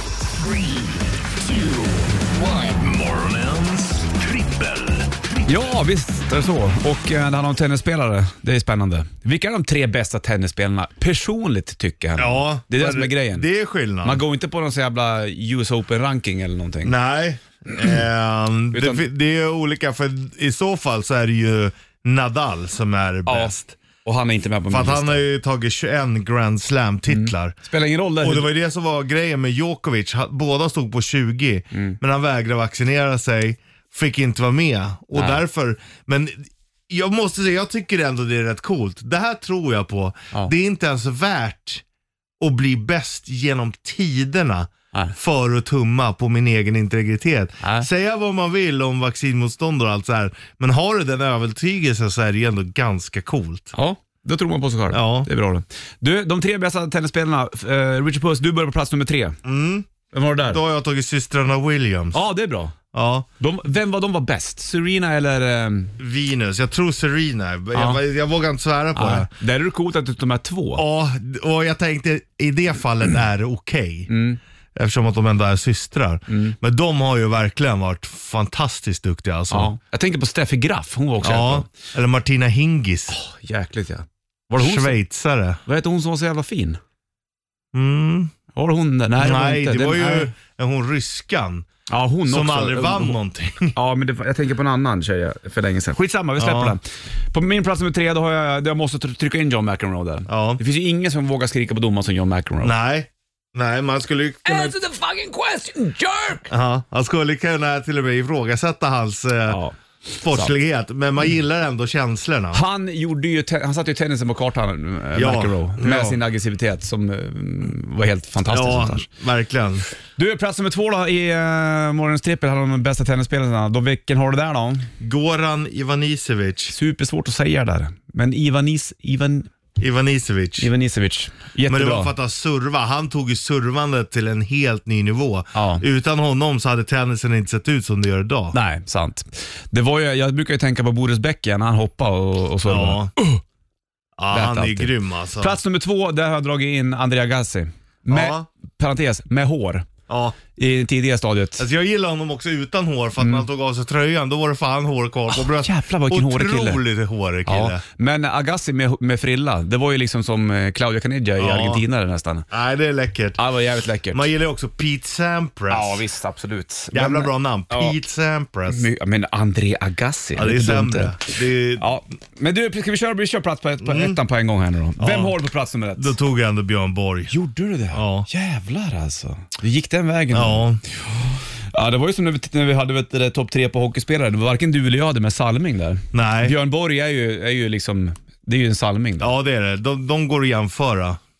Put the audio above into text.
Morgonens trippel. Ja, visst är det så. Och eh, det handlar om tennisspelare. Det är spännande. Vilka är de tre bästa tennisspelarna personligt tycker jag? ja. det är det som är grejen. Det är skillnad. Man går inte på någon så jävla US Open-ranking eller någonting. Nej. Ehm, det, Utan- fi- det är olika, för i så fall så är det ju Nadal som är bäst. Eh, Och han är inte med på För min att han lista. har ju tagit 21 Grand Slam-titlar. Spelar ingen roll där. Och det var ju det som var grejen med Djokovic. Han- Båda stod på 20, Mm. men han vägrade vaccinera sig, fick inte vara med. Och därför, men jag måste säga, jag tycker ändå det är rätt coolt. Det här tror jag på. Ja. Det är inte ens värt att bli bäst genom tiderna Nej. för att tumma på min egen integritet. Nej. Säga vad man vill om vaccinmotstånd och allt så här, men har du den övertygelsen så är det ju ändå ganska coolt. Ja, då tror man på sig själv. Ja. Det är bra det. Du, de tre bästa tennisspelarna. Eh, Richard Puss, du börjar på plats nummer tre. Mm. Vem var det där? Då har jag tagit systrarna Williams. Ja, det är bra. Ja. De, vem var de var bäst? Serena eller... ehm, Venus, jag tror Serena. Jag, Ja. jag, vågar inte svära på nej. det. ah, Där är det coolt att de är två. Ja, och jag tänkte i det fallet är det okej. Mm. Eftersom att de ändå är systrar. Men de har ju verkligen varit fantastiskt duktiga alltså. Ja. Ja. Jag tänker på Steffi Graf, hon var också ja. Eller Martina Hingis, Jäkligt ja. Var det hon som, schweizare. vad hette hon som var så jävla fin? Mm. Var det hon? Nej, det var, Nej, inte. det Den var ju är- hon ryskan Ja, hon som också. aldrig vann Hon- någonting. Ja, men det, jag tänker på en annan tjej för länge sedan. Skitsamma, vi släpper Ja. den. På min plats nummer tre, då har jag, där jag måste tr- trycka in John McEnroe där. Ja. Det finns ju ingen som vågar skrika på domaren som John McEnroe. Nej. Nej, man skulle ju kunna... Alltså- Answer the fucking question, jerk! Ja, man skulle kunna till och med ifrågasätta hans... Eh, Ja. sportslighet, men man gillar ändå känslorna. Han, gjorde ju, te- han satte ju tennisen på kartan, eh, Ja, McEnroe, med ja. sin aggressivitet som eh, var helt fantastisk. Ja, någonstans. verkligen. Du, plats nummer två då i uh, morgonens trippel, här har de bästa tennisspelarna. Då, vilken har du där då? Goran Ivanisevic. Supersvårt att säga där. Men Ivanis, Ivan, Ivanisevic. Ivanisevic, Men det jättebra. var för att han serva. Han tog ju servandet till en helt ny nivå. Ja. Utan honom så hade tennisen inte sett ut som det gör idag. Nej, sant. Det var ju, jag brukar ju tänka på Boris Becker när han hoppade och, och så. Ja. ja, Uh! Lät han är ju alltid. grym alltså. Plats nummer två, där har jag dragit in Andrea Gassi. Med, Ja. parentes, med hår. Ja. I det tidiga stadiet. Alltså jag gillar honom också utan hår för att när han tog av sig tröjan då var det fan hår kvar på bröstet. Mm. Ah, jävlar, vilken hårig kille. Otroligt hårig kille. Ja. Men Agassi med, med frilla, det var ju liksom som eh, Claudia Caniggia i Ja. Argentina nästan. Nej, det är läckert. Ja, det var jävligt läckert. Man gillar ju också Pete Sampras. Ja, visst, absolut. Jävla Men- bra namn. Ja. Pete Sampras. My- Men André Agassi, Ja, det är lite dumt sämre. Det är, Ja, men du, ska vi köra, vi kör plats på, ett, på ettan på en gång här nu då. Vem har du på plats nummer ett? Mm. Då tog jag ändå Björn Borg. Gjorde du det? Ja. Jävlar alltså. Du gick den vägen. Ja, Ja, det var ju som när vi, när vi hade vet, du, det, topp tre på hockeyspelare. Det var varken du eller jag hade med Salming där. nej. Björn Borg är ju, är ju liksom, det är ju en Salming. Där. Ja, det är det. De, de går att jämföra.